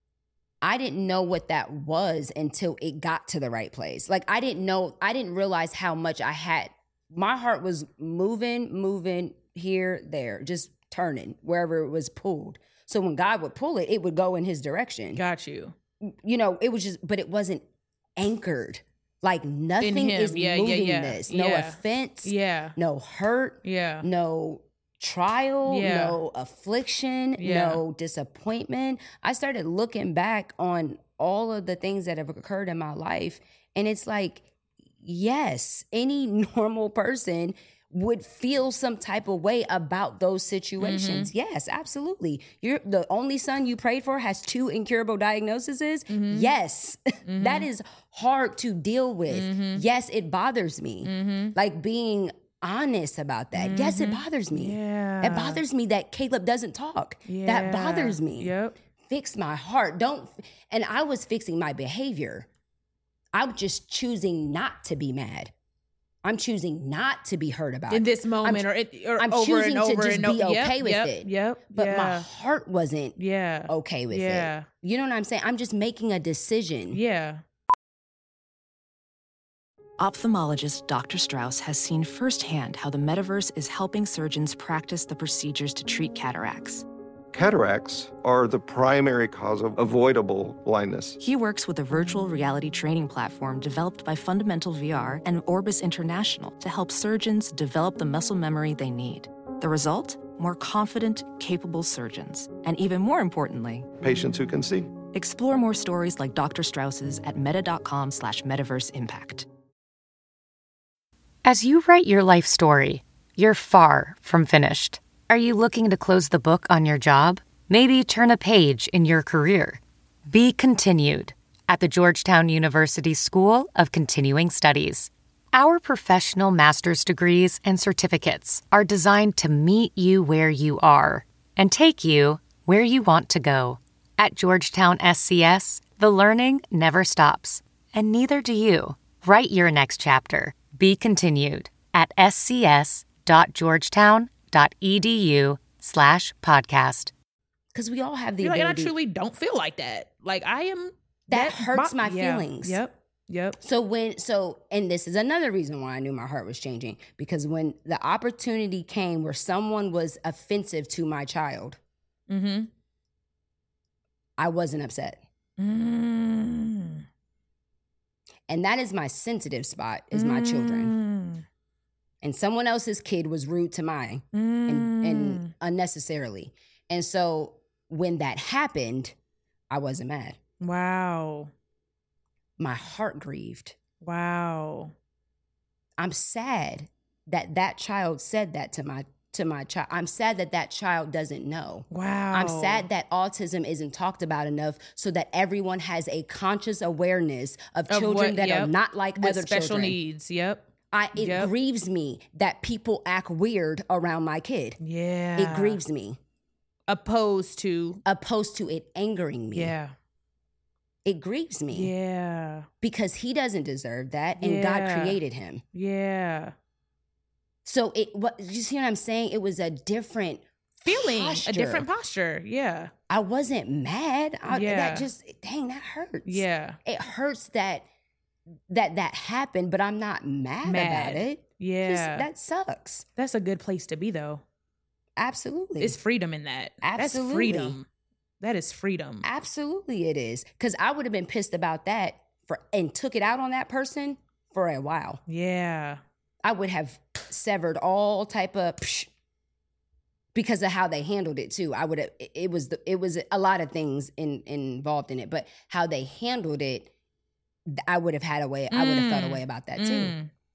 I didn't know what that was until it got to the right place. Like I didn't know, I didn't realize how much I had. My heart was moving, moving here, there, just turning wherever it was pulled. So when God would pull it, it would go in His direction. Got you. You know, it was just, but it wasn't anchored. Like nothing him. is Yeah, yeah, moving yeah. this. No Yeah. offense. Yeah. No hurt Yeah. no trial, Yeah. no affliction, Yeah. no disappointment. I started looking back on all of the things that have occurred in my life, and it's like, yes, any normal person would feel some type of way about those situations. Mm-hmm. Yes, absolutely. You're the only son you prayed for has two incurable diagnoses. Mm-hmm. Yes. That is hard to deal with. Mm-hmm. Yes, it bothers me. Like being honest about that. Yes, it bothers me. Mm-hmm. Yeah. It bothers me that Caleb doesn't talk. That bothers me. Yep. Fix my heart. Don't and I was fixing my behavior. I'm just choosing not to be mad. I'm choosing not to be hurt about In it. this moment, or it, or I'm over choosing and to over just and be over. okay yep, with yep, it. Yep. But yeah. my heart wasn't yeah. okay with yeah. it. You know what I'm saying? I'm just making a decision. Yeah. Ophthalmologist Dr. Strauss has seen firsthand how the metaverse is helping surgeons practice the procedures to treat cataracts. Cataracts are the primary cause of avoidable blindness. He works with a virtual reality training platform developed by Fundamental VR and Orbis International to help surgeons develop the muscle memory they need. The result? More confident, capable surgeons. And even more importantly, Patients who can see. explore more stories like Dr. Strauss's at meta.com slash metaverse impact. As you write your life story, you're far from finished. Are you looking to close the book on your job? Maybe turn a page in your career? Be continued at the Georgetown University School of Continuing Studies. Our professional master's degrees and certificates are designed to meet you where you are and take you where you want to go. At Georgetown SCS, the learning never stops, and neither do you. Write your next chapter. Be continued at scs.georgetown.edu E slash podcast. Because we all have the You're like, and I ability. truly don't feel like that. Like I am. That hurts my yeah, feelings. Yep. Yep. so when so and this is another reason why I knew my heart was changing because when the opportunity came where someone was offensive to my child, Mm-hmm. I wasn't upset. Mm. And that is my sensitive spot is my Mm. children. And someone else's kid was rude to mine Mm-hmm. and, Mm. and unnecessarily. And so when that happened, I wasn't mad. Mm-hmm. Wow. My heart grieved. Wow. I'm sad that that child said that to my to my child. I'm sad that that child doesn't know. Wow. I'm Oh. sad that autism isn't talked about enough so that everyone has a conscious awareness of, Of children what- that are yep. not like With other special children. needs. Yep. I, it Yep. grieves me that people act weird around my kid. Yeah. It grieves me, Opposed to. opposed to it angering me. Yeah. It grieves me Yeah. because he doesn't deserve that and Yeah. God created him. Yeah. So it what you see what I'm saying? It was a different Feeling Posture. a different posture. Yeah. I wasn't mad. I, Yeah. That just dang, that hurts. Yeah. it hurts that that that happened, but I'm not mad, Mad. about it. Yeah. Just- that sucks. That's a good place to be though. Absolutely, It's freedom in that. That's Absolutely. freedom. That is freedom. absolutely it is. Because I would have been pissed about that for and took it out on that person for a while. yeah. I would have severed all type of psh, because of how they handled it too. I would have it- it was the, it was a lot of things in, involved in it, but how they handled it, th- I would have had a way. I would have felt a Mm. way about that too. Mm.